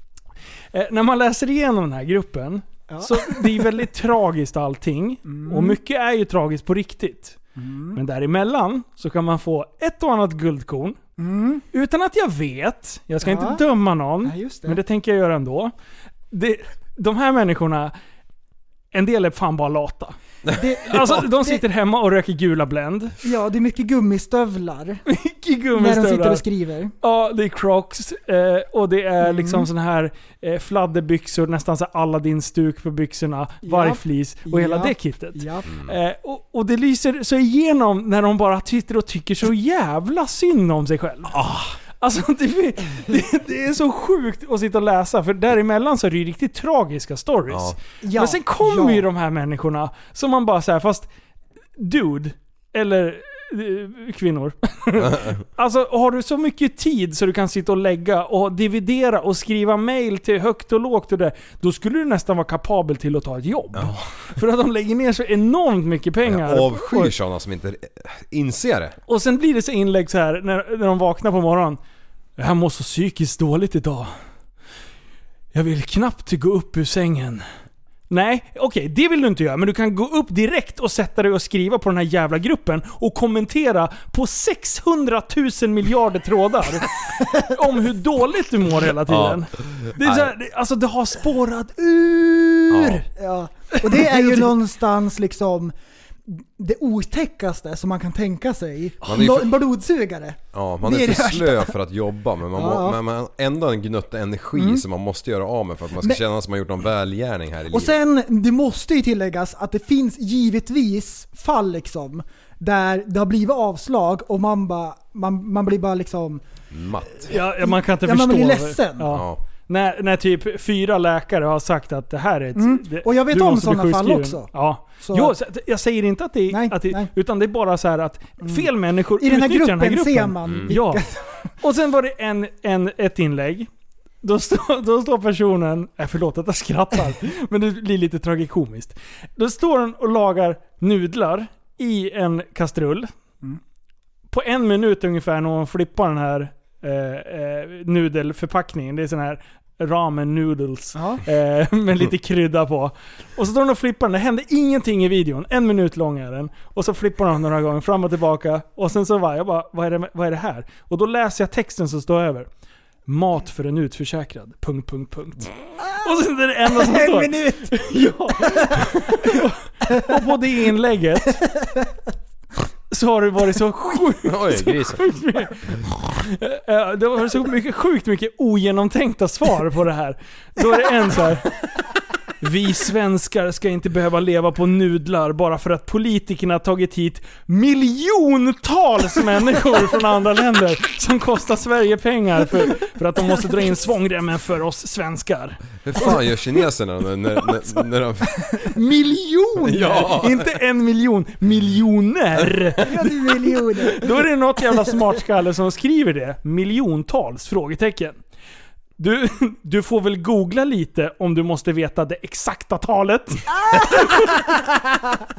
Eh, när man läser igenom den här gruppen, så det är väldigt tragiskt allting. Och mycket är ju tragiskt på riktigt. Men däremellan så kan man få ett och annat guldkorn. Utan att jag vet, jag ska Ja. inte döma någon, men det tänker jag göra ändå. Det, de här människorna En del är fan bara lata. alltså, de sitter hemma och röker gula Blend. Ja, det är mycket gummistövlar. mycket När gummistövlar. de sitter och skriver. Ja, det är crocs eh, och det är Mm. liksom sån här eh, fladderbyxor, nästan så här Aladdin-stuk på byxorna, vargflis och hela Ja. det kittet. Ja. Mm. Eh, och, och det lyser så igenom när de bara sitter och tycker så jävla synd om sig själv. Ah. Alltså det, det, det är så sjukt att sitta och läsa, för däremellan så är det ju riktigt tragiska stories. Ja, Men sen kommer ja. ju de här människorna som man bara säger fast dude, eller eh, kvinnor. alltså har du så mycket tid så du kan sitta och lägga och dividera och skriva mail till högt och lågt och det, då skulle du nästan vara kapabel till att ta ett jobb. För att de lägger ner så enormt mycket pengar. Jag avskyr sådana som inte inser det. Och sen blir det så inlägg så här när, när de vaknar på morgonen. Jag mår så psykiskt dåligt idag. Jag vill knappt gå upp ur sängen. Nej, okej, det vill du inte göra. Men du kan gå upp direkt och sätta dig och skriva på den här jävla gruppen och kommentera på 600 000 miljarder trådar om hur dåligt du mår hela tiden. Det är så här, det, alltså det har spårat ur. Ja. Och det är ju någonstans liksom det otäckaste som man kan tänka sig. Man är ju Nå- för- Blodsugare. Ja, man Det är, är det för värsta. slö för att jobba men man, Ja. Mm. må, men man har ändå en gnutta energi som man måste göra av med för att man ska Men- känna att man har gjort någon välgärning här i Och livet. sen, det måste ju tilläggas att det finns givetvis fall liksom där det har blivit avslag och man bara, man, man blir bara liksom... Matt. Ja, ja, man kan inte Ja, förstå. man blir det. ledsen. Ja. Ja. När, när typ fyra läkare har sagt att det här är ett... Mm. det- Och jag vet du om måste bli sådana fall sjukskriven. också. Ja. Så jo, att- så att jag säger inte att det är... Nej, att det, nej. Mm. utan det är bara så här att fel människor I den här utnyttjar den här gruppen gruppen. ser man Mm. vilka- Ja. Och sen var det en, en, ett inlägg. Då, står- då står personen... Äh, förlåt att jag skrattar. men det blir lite tragikomiskt. Då står den och lagar nudlar i en kastrull. Mm. På en minut ungefär när hon flippar den här eh, eh, nudelförpackningen. Det är sån här ramen noodles. Ja. Eh, med lite krydda på. Och så står hon och flippar den. Det hände ingenting i videon. En minut lång är den. Och så flippar hon några gånger fram och tillbaka. Och sen så var jag bara, vad är, det, med- vad är det här? Och då läser jag texten som står över. Mat för en utförsäkrad. Punkt, punkt, punkt. Och sen är det enda som En står. minut! Ja. Och på det inlägget så har det varit så sjukt Oj, grisen. Eh, Det var så mycket, sjukt mycket ogenomtänkta svar på det här. Då är det en så här. Vi svenskar ska inte behöva leva på nudlar bara för att politikerna tagit hit miljontals människor från andra länder som kostar Sverige pengar för, för att de måste dra in svångremmen för oss svenskar. Hur fan gör kineserna när, när, när, när de... Miljoner! Ja. Inte en miljon, miljoner! Ja, det är miljoner. Då är det något jävla smartskalle som skriver det. Miljontals? Frågetecken. Du, du får väl googla lite om du måste veta det exakta talet.